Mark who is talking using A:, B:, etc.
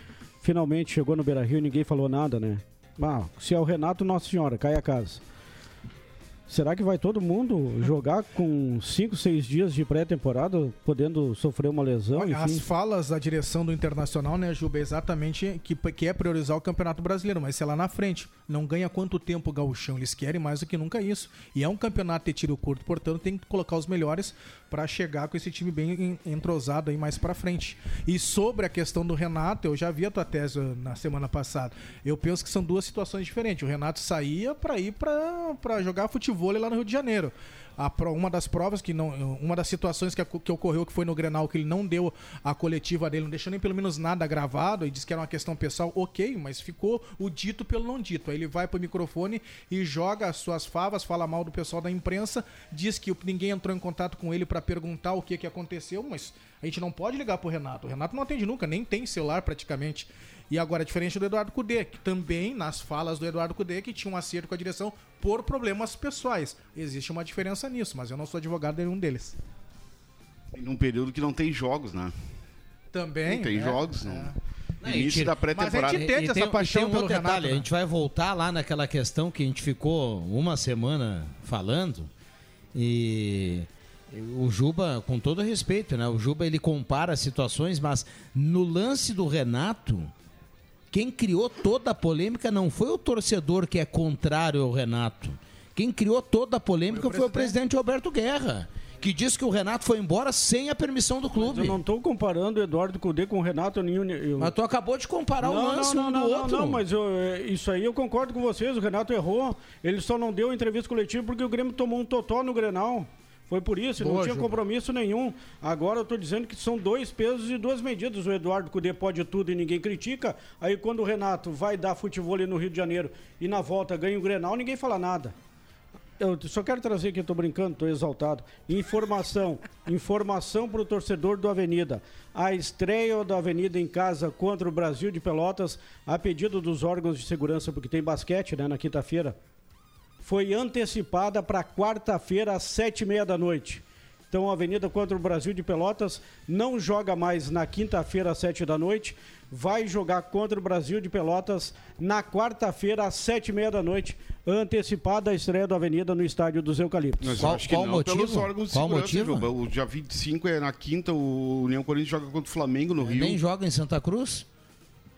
A: finalmente chegou no Beira Rio e ninguém falou nada, né? Ah, se é o Renato, Nossa Senhora, cai a casa. Será que vai todo mundo jogar com 5, 6 dias de pré-temporada, podendo sofrer uma lesão?
B: Olha,
A: enfim?
B: as falas da direção do Internacional, né, Juba, é exatamente que, que é priorizar o Campeonato Brasileiro, mas se é lá na frente. Não ganha quanto tempo o gauchão, eles querem mais do que nunca isso. E é um campeonato de tiro curto, portanto tem que colocar os melhores para chegar com esse time bem en- entrosado aí mais para frente. E sobre a questão do Renato, eu já vi a tua tese na semana passada. Eu penso que são duas situações diferentes. O Renato saía para ir para jogar futebol lá no Rio de Janeiro. Pro- uma das provas que não. Uma das situações que, que ocorreu que foi no Grenal, que ele não deu a coletiva dele, não deixou nem pelo menos nada gravado e disse que era uma questão pessoal, ok, mas ficou o dito pelo não dito. Aí ele vai pro microfone e joga as suas favas, fala mal do pessoal da imprensa, diz que ninguém entrou em contato com ele para perguntar o que, que aconteceu, mas a gente não pode ligar pro Renato. O Renato não atende nunca, nem tem celular praticamente. E agora, diferente do Eduardo Cudê, que também, nas falas do Eduardo Cudê, que tinha um acerto com a direção por problemas pessoais. Existe uma diferença nisso, mas eu não sou advogado de nenhum deles.
C: E num período que não tem jogos, né?
B: Também.
C: Não tem
B: é,
C: jogos, não.
D: Não,
C: Início
D: e
C: da pré-temporada.
B: Mas a gente
D: E
B: essa
D: tem-
B: paixão
D: tem um
B: pelo
D: outro
B: Renato,
D: detalhe,
B: né?
D: A gente vai voltar lá naquela questão que a gente ficou uma semana falando e o Juba, com todo respeito, né? O Juba ele compara situações, mas no lance do Renato, quem criou toda a polêmica não foi o torcedor que é contrário ao Renato. Quem criou toda a polêmica foi o, presidente Roberto Guerra, que disse que o Renato foi embora sem a permissão do clube.
A: Eu não estou comparando o Eduardo Cudê com o Renato nenhum. Eu...
D: Mas tu acabou de comparar o lance
A: não,
D: um
A: não,
D: do
A: não,
D: outro.
A: não, mas eu, é, isso aí eu concordo com vocês. O Renato errou. Ele só não deu entrevista coletiva porque o Grêmio tomou um totó no Grenal. Foi por isso,
B: Boa,
A: não tinha
B: Juba.
A: compromisso nenhum. Agora eu estou dizendo que são dois pesos e duas medidas. O Eduardo Cudê pode tudo e ninguém critica. Aí quando o Renato vai dar futebol ali no Rio de Janeiro e na volta ganha o Grenal, ninguém fala nada. eu só quero trazer aqui, eu tô brincando, tô exaltado. Informação, informação para o torcedor do Avenida. A estreia do Avenida em casa contra o Brasil de Pelotas, a pedido dos órgãos de segurança, porque tem basquete, né, na quinta-feira, foi antecipada para quarta-feira às sete e meia da noite. Então, a Avenida contra o Brasil de Pelotas não joga mais na quinta-feira às sete da noite, vai jogar contra o Brasil de Pelotas na quarta-feira às sete e meia da noite, antecipada a estreia da Avenida no estádio dos Eucaliptos.
C: Mas
D: Qual-
C: acho que
D: qual
C: não
D: motivo?
C: pelos órgãos de
D: Qual motivo?
C: Juba. O dia 25 é na quinta, o União Corinthians joga contra o Flamengo no Rio.
D: Nem joga em Santa Cruz?